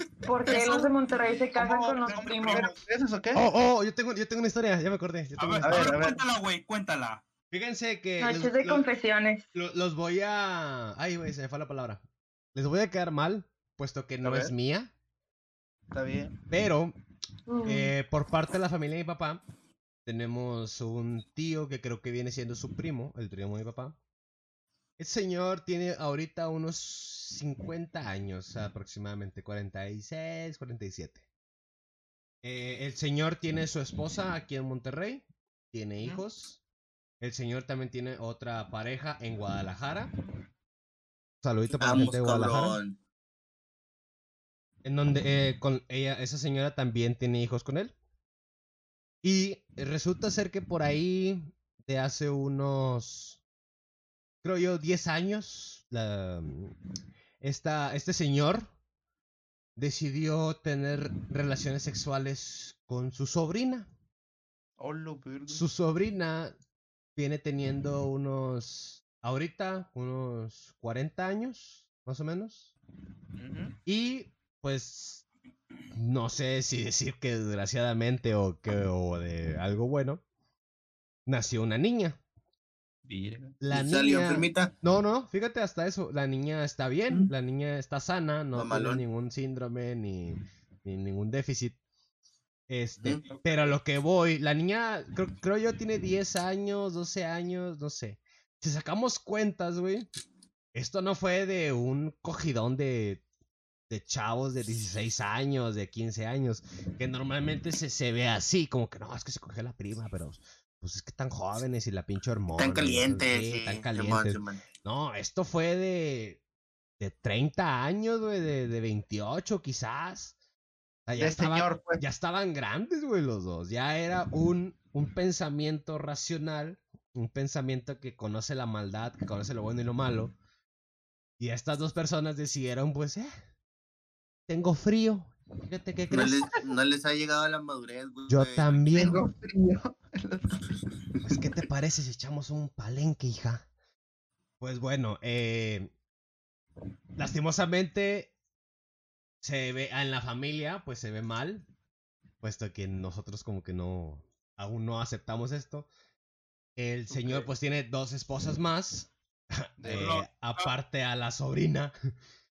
Porque los de Monterrey se casan ¿Cómo- con los cómo- primos. pero, ¿Eso es o qué? Oh, oh, yo tengo, yo tengo una historia, ya me acordé. yo a tengo una ver, historia. a ver, a ver. cuéntala, güey, cuéntala. Fíjense que Noches los- de los- confesiones. Lo- Los, voy a. Ay, güey, se me fue la palabra. Les voy a quedar mal, puesto que no ver. es mía. Está bien. Pero, Mm. eh, por parte de la familia de mi papá, tenemos un tío que creo que viene siendo su primo, el primo de mi papá. Este señor tiene ahorita unos 50 años, aproximadamente 46, 47. Eh, el señor tiene su esposa aquí en Monterrey, tiene hijos. El señor también tiene otra pareja en Guadalajara. Saludito para la Vamos, gente de Guadalajara. cabrón. En donde eh, con ella, esa señora también tiene hijos con él. Y resulta ser que por ahí, de hace unos, creo yo, 10 años, la- mm, esta, este señor decidió tener relaciones sexuales con su sobrina. Hola, verga. Su sobrina viene teniendo unos, ahorita, unos 40 años, más o menos. Ujú. Y pues no sé si decir que desgraciadamente o que o de algo bueno nació una niña. Verga. La Y niña salió enfermita. No, no, fíjate hasta eso, la niña está bien, Mm. la niña está sana, no Mamalón. tiene ningún síndrome ni, ni ningún déficit. Este, Mm. pero a lo que voy, la niña creo, creo yo tiene 10 años, 12 años, no sé. Si sacamos cuentas, güey, esto no fue de un cogidón de, de chavos de 16 años, de 15 años, que normalmente se, se ve así, como que no, es que se cogió la prima, pero pues es que tan jóvenes y la pinche hormona. Tan caliente, pues sí, sí. tan Simón, calientes. Simón. No, esto fue de, de 30 años, güey, de, de 28 quizás. O sea, ya, De estaban, señor, pues. ya estaban grandes, güey, los dos. Ya era un, un pensamiento racional, un pensamiento que conoce la maldad, que conoce lo bueno y lo malo. Y estas dos personas decidieron, pues, eh, tengo frío. Fíjate qué No crees. les, no les ha llegado a la madurez, güey. Yo también. Tengo frío. Pues, ¿qué te parece si echamos un palenque, hija? Pues bueno, eh, lastimosamente se ve en la familia, pues se ve mal. puesto que nosotros como que no, aún no aceptamos esto. El señor pues tiene dos esposas más, De- eh, aparte a la sobrina.